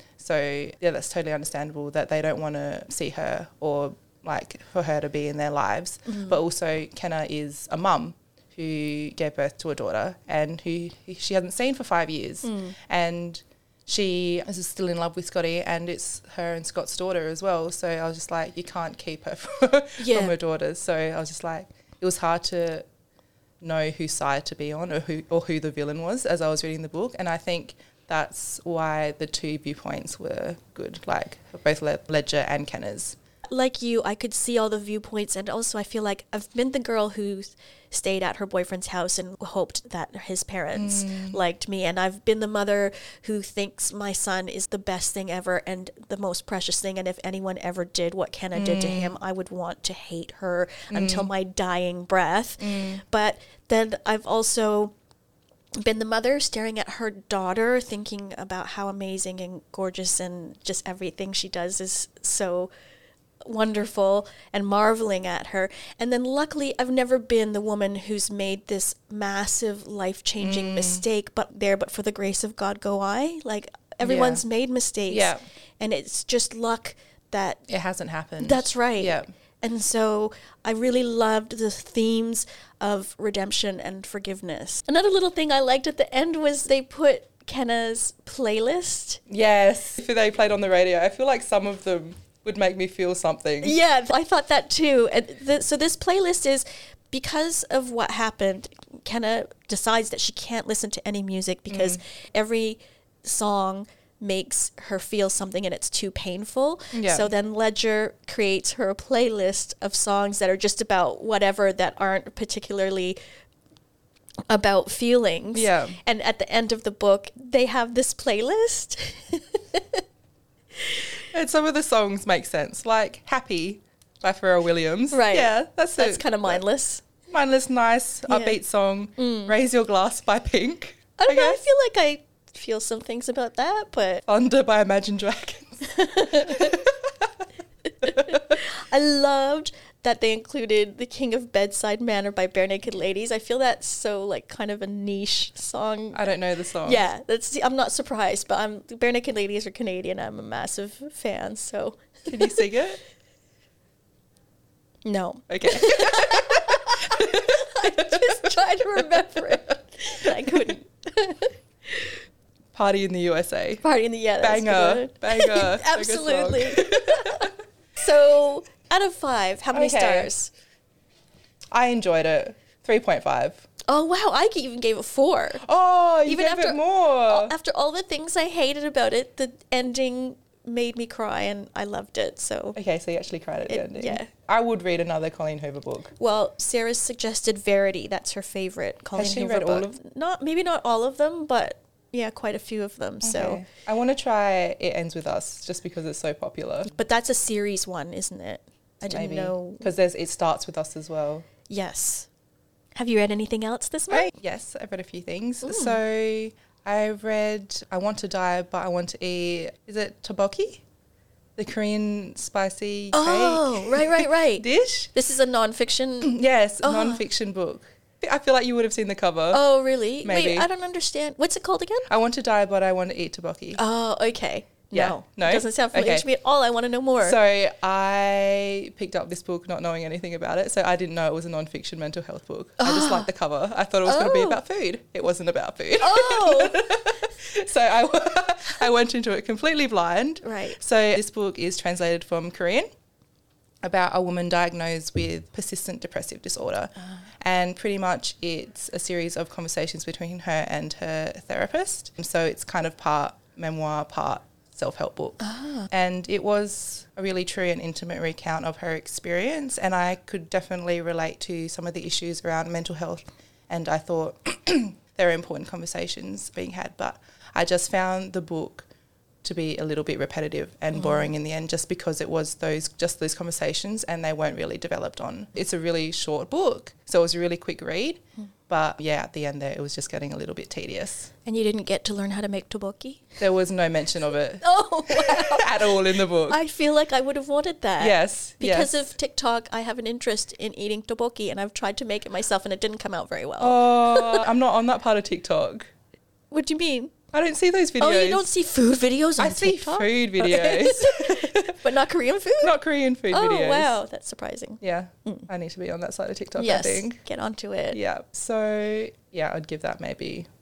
So, yeah, that's totally understandable that they don't want to see her or like for her to be in their lives. But also, Kenna is a mum who gave birth to a daughter and who she hasn't seen for five years. And she is still in love with Scotty and it's her and Scott's daughter as well. So, I was just like, you can't keep her from, Yeah. from her daughters. So, I was just like, it was hard to know whose side to be on or who or who the villain was as I was reading the book, and I think that's why the two viewpoints were good, like both Le- Ledger and Kenner's. Like you, I could see all the viewpoints, and also I feel like I've been the girl who s- stayed at her boyfriend's house and hoped that his parents liked me, and I've been the mother who thinks my son is the best thing ever and the most precious thing, and if anyone ever did what Kenna did to him, I would want to hate her until my dying breath. But then I've also been the mother staring at her daughter, thinking about how amazing and gorgeous and just everything she does is so wonderful and marveling at her. And then, luckily, I've never been the woman who's made this massive life changing Mm. mistake, but there, but for the grace of God, go I. Like, everyone's made mistakes. Yeah. And it's just luck that It hasn't happened. that's right. Yeah. And so I really loved the themes of redemption and forgiveness. Another little thing I liked at the end was they put Kenna's playlist. Yes. If they played on the radio, I feel like some of them would make me feel something. Yeah, I thought that too. And th- so this playlist is because of what happened, Kenna decides that she can't listen to any music Mm. because every song makes her feel something and it's too painful. Yeah. So then Ledger creates her a playlist of songs that are just about whatever that aren't particularly about feelings. Yeah. And at the end of the book, they have this playlist. And some of the songs make sense, like Happy by Pharrell Williams. Right. Yeah, that's That's a- kind of mindless. mindless, nice, Yeah. Mm. upbeat song. Raise Your Glass by Pink. I don't know. guess. I feel like I feel some things about that, but Thunder by Imagine Dragons. I loved that they included "The King of Bedside Manor" by Bare Naked Ladies. I feel that's so like kind of a niche song. I don't know the song. Yeah, that's. I'm not surprised, but I'm Bare Naked Ladies are Canadian. I'm a massive fan, so Can you sing it? no, Okay. just trying to remember it. I couldn't. Party in the USA. Party in the yeah, that's Banger. good. Banger. Absolutely. Banger song. so, out of five, how many Okay. stars? I enjoyed it. 3.5. Oh wow, I even gave it four. Oh, you Even gave after- it more. after all the things I hated about it, the ending made me cry and I loved it. So, Okay, so you actually cried at the It- ending. yeah. I would read another Colleen Hoover book. well, Sarah's suggested Verity. That's her favorite. Colleen she Hoover read all book. Not maybe not all of them, but yeah, quite a few of them. So, Okay. I want to try It Ends With Us just because it's so popular. but that's a series one, isn't it? I didn't Maybe. know. Because there's It Starts With Us as well. Yes. Have you read anything else this month? I- yes, I've read a few things. So I read I Want to Die, but I Want to Eat. Is it tteokbokki? The Korean spicy Oh, cake right, right, right. dish? this is a nonfiction. Yes, Oh. non-fiction book. I feel like you would have seen the cover. Oh, really? Wait, Maybe. I don't understand. What's it called again? I want to die, but I want to eat tteokbokki. Oh, okay. Uh, Yeah. No, No? It doesn't sound familiar Okay. to me at all. I want to know more. So I picked up this book not knowing anything about it. So I didn't know it was a non-fiction mental health book. I just liked the cover. I thought it was going to be Oh. about food. It wasn't about food. oh, so I, I went into it completely blind. Right. So this book is translated from Korean about a woman diagnosed with persistent depressive disorder. And pretty much it's a series of conversations between her and her therapist. So it's kind of part memoir, part self help book. And it was a really true and intimate recount of her experience. And I could definitely relate to some of the issues around mental health. And I thought there are important conversations being had. But I just found the book to be a little bit repetitive Mm. and boring in the end just because it was those just those conversations and they weren't really developed on. It's a really short book, so it was a really quick read. Mm. But yeah, at the end there it was just getting a little bit tedious. And you didn't get to learn how to make tteokbokki? There was no mention of it Oh, at all in the book. I feel like I would have wanted that. yes. Because yes. of TikTok, I have an interest in eating tteokbokki and I've tried to make it myself and it didn't come out very well. Oh, I'm not on that part of TikTok. What do you mean? I don't see those videos. Oh, you don't see food videos on I see TikTok? food videos, But not Korean food? not Korean food oh, videos. wow. That's surprising. Yeah, I need to be on that side of TikTok, Mm. yes. Uh, I think. Get onto it. Yeah. So yeah, I'd give that maybe